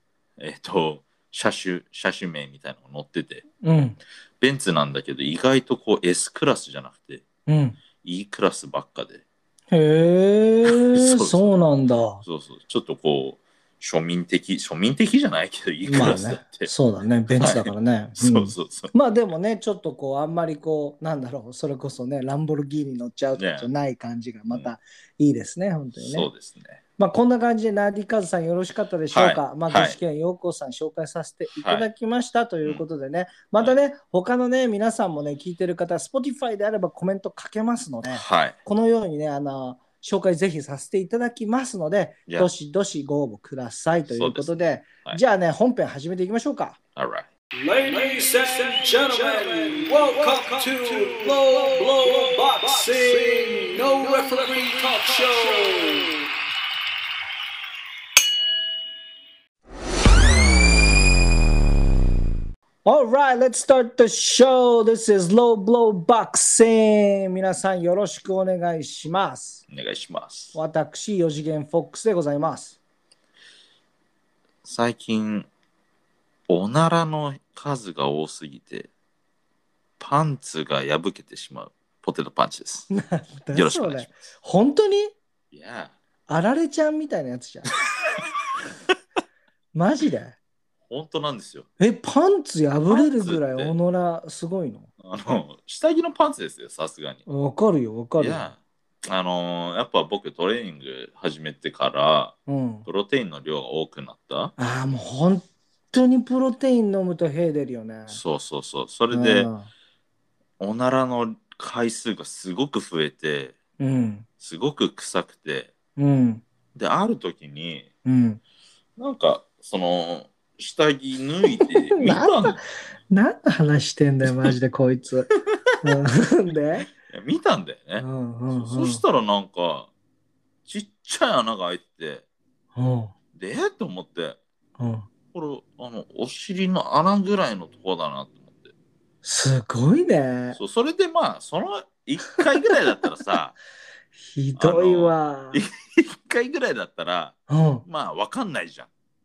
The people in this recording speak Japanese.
えっ、と車種車種名みたいなのが載っててうん。ベンツなんだけど意外とこう S クラスじゃなくてうん。 E クラスばっかでへえ。 そうそうなんだ。そうそうちょっとこう庶民的庶民的じゃないけど E クラスだって、そうだね。ベンツだからね。 そんうそうそ うまあでもね、ちょっとこう、あんまりこう、なんだろう、それこそね、ランボルギーニ乗っちゃうとかじゃない感じがまたいいですね、本当にね。そうですねまあ、こんな感じでナーディカズさんよろしかったでしょうか。まあ、はい具志堅陽子さん紹介させていただきましたということでね、またね、他のね、皆さんもね、聞いてる方、Spotify であればコメント書けますので、はいこのようにね、あの、紹介ぜひさせていただきますので、いやどしどしご応募くださいということで、すねはいじゃあね、本編始めていきましょうか。 alright Ladies and gentlemen, welcome to Low Blow Boxing No Referee Talk Show. オーライ、let's start the show! This is Low Blow Boxing! 皆さんよろしくお願いします。お願いします。私、四次元フォックスでございます。最近、おならの数が多すぎて、パンツが破けてしまうポテトパンチ です。よろしくお願いしまます。す。本当にいや、あられちゃんみたいなやつじゃん。 マジで本当なんですよ。え、パンツ破れるぐらいパンツっておのらすごいのあの、下着のパンツですよ、さすがに。わかるよ、わかいるよ。や、あのーやっぱ僕トレーニング始めてから、うん、プロテインの量が多くなった。ああ、もう本当にプロテイン飲むと屁出るよね。そうそうそう。それうで、んおならの回数がすごく増えて、うん、すごく臭くて、うん、で、ある時に、うん。なんか、その、下着脱いで見 たなんんだ何の話してん だよ、マジでこいつ。うん、で、いや見たんだようね、んうんうん、そ。そしたらなんか、ちっちゃい穴が開いてうんて、でえと思って、うん、これ、あの、お尻の穴ぐらいのとこだなと思って。すごいね。そうそれでまあ、その1回ぐらいだった らさ、ひどいわ。 1回ぐらいだったら、うん、まあ、わかんないじゃん。